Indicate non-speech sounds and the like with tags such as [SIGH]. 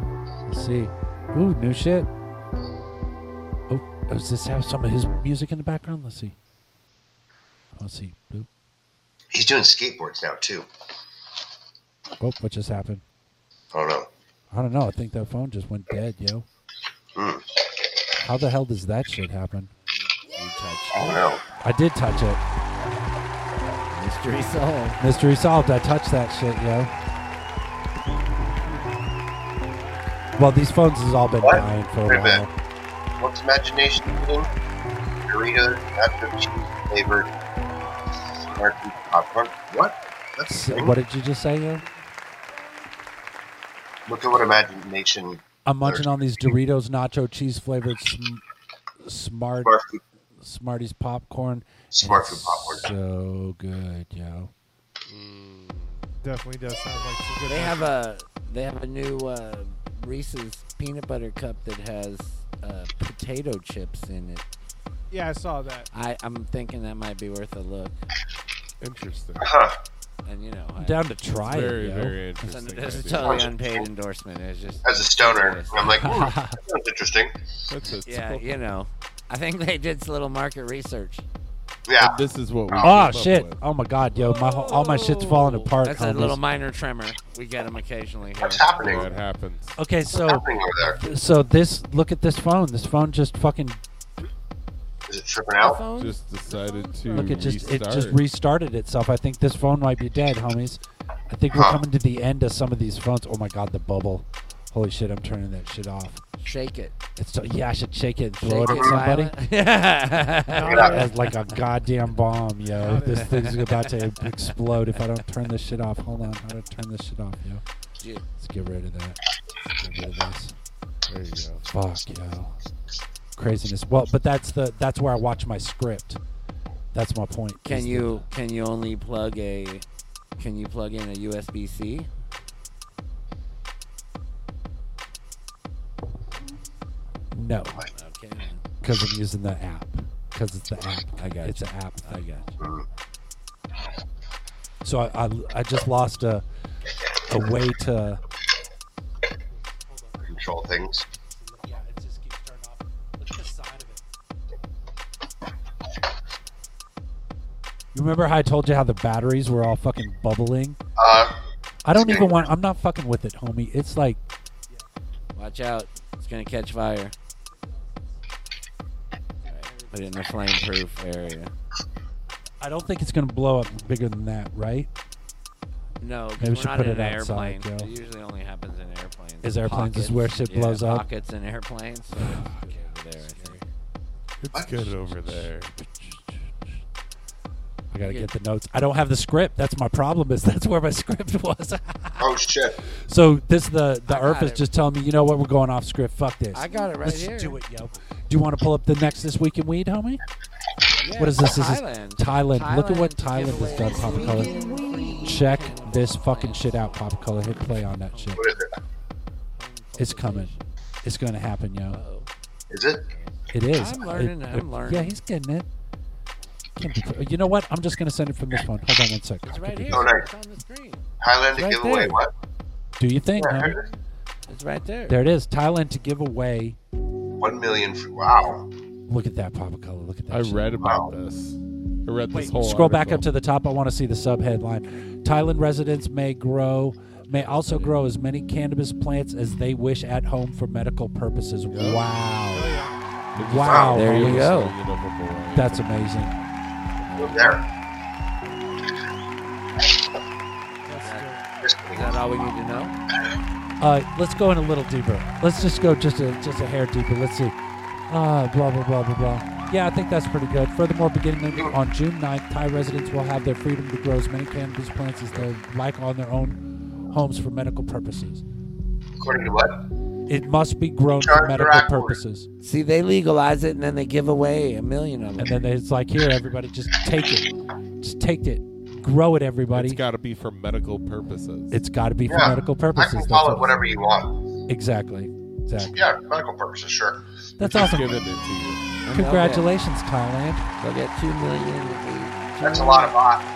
Let's see. Ooh, new shit. Oh, does this have some of his music in the background? Let's see. Let's see. Boop. He's doing skateboards now too. Whoop, Oh, what just happened? I don't know. I don't know. I think that phone just went dead, yo. Mm. How the hell does that shit happen? I don't know. I did touch it. Mystery solved. Mystery solved. I touched that shit, yo. Well, these phones has all been dying for Wait a a minute. while. What's imagination eating? Doritos, nacho cheese flavored American popcorn. What? That's So, what did you just say, yo? Look at what imagination. I'm munching on these Doritos nacho cheese flavored sm- smart Smarties popcorn. Smart It's food popcorn. So good, yo. Mm. Definitely does sound like some good. They have lunch. a they have a new uh, Reese's peanut butter cup that has uh, potato chips in it. Yeah, I saw that. I I'm thinking that might be worth a look. Interesting. And you know, I'm down to try it, very, yo. Very interesting It's a idea. totally unpaid endorsement. It's just As a stoner, I'm like, [LAUGHS] "Ooh, that sounds interesting. yeah, you know, I think they did some little market research. Yeah. this is what we. Oh shit! Oh my god, yo, my whole, all my shit's falling apart. That's a homies. little minor tremor. We get them occasionally. Here. What's happening? That happens. Okay, so happening over so this look at this phone. This phone just fucking Is it tripping out? Just decided to look. It just restart. it just restarted itself. I think this phone might be dead, homies. I think we're Huh. coming to the end of some of these phones. Oh my god, the bubble! Holy shit, I'm turning that shit off. Shake it. It's so, yeah, I should shake it and throw Shake it at it, somebody. [LAUGHS] Violet. That's like a goddamn bomb, yo. This thing's about to explode if I don't turn this shit off. Hold on, how to turn this shit off, yo? Yeah. Let's get rid of that. Let's get rid of this. There you go. Fuck yo, craziness. Well, but that's the that's where I watch my script. That's my point. Can is you can you only plug a can you plug in a USB C? that- no? Okay. Because I'm using the app. Because it's the app. I got It's you. an app. I thing. got Mm. So I, I I just lost a a way to Control things. You remember how I told you how the batteries were all fucking bubbling? Uh, I don't even want. I'm not fucking with it, homie. It's like Watch out. It's gonna catch fire. Put it in the flameproof area. I don't think it's gonna blow up bigger than that, right? No, Maybe because we we're should not put in it an outside, airplane. Joe. It usually only happens in airplanes. Is airplanes is where shit Yeah, blows up? Pockets in airplanes. [SIGHS] So it's good over there, I think. It's good over there. I gotta get the notes. I don't have the script. That's my problem. Is [LAUGHS] that's where my script was. Oh shit! so this the the I ERF got is it. just telling me, you know what, we're going off script. Fuck this. I got it right Let's just here. do it, yo. Do you want to pull up the next this week in weed, homie? what is this? This is Thailand. Thailand. Look at what Thailand Thailand has done, Pop Color. Check this fucking shit out, Pop Color. Hit play on that shit. It's coming. It's gonna happen, yo. Is it? It is. I'm learning, It- I'm learning. Yeah, he's getting it. Can't be- You know what? I'm just gonna send it from this one. Hold on one second. It's right here. Oh, nice. It's on the screen. Highland to Right give away there. what? Do you think? Yeah, I homie? heard it. It's right there. There it is. Thailand to give away. One million. For, wow. Look at that Papa Color. Look at that. I shit. read about this. I read this whole. Scroll back article. up to the top. I want to see the sub headline. Thailand residents may grow may also grow as many cannabis plants as they wish at home for medical purposes. Oh, Wow. Wow. There you homies. go. That's amazing. There. Is that all we need to know? Uh, let's go in a little deeper. Let's just go just a just a hair deeper. Let's see. Uh, blah blah blah blah blah. Yeah, I think that's pretty good. Furthermore, beginning on June 9th, Thai residents will have their freedom to grow as many cannabis plants as they like on their own homes for medical purposes. According to what? It must be grown for medical purposes. See, they legalize it and then they give away a million of them. And then it's like, here, everybody, just take it. Just take it. Grow it, everybody. It's got to be for medical purposes. It's got to be for Yeah, medical I can purposes. That's call it what- whatever you want. Exactly. Exactly. Yeah, medical purposes, sure. That's Just awesome. Giving it to you. Congratulations, Thailand. They'll get two million. eight- That's a lot of pot.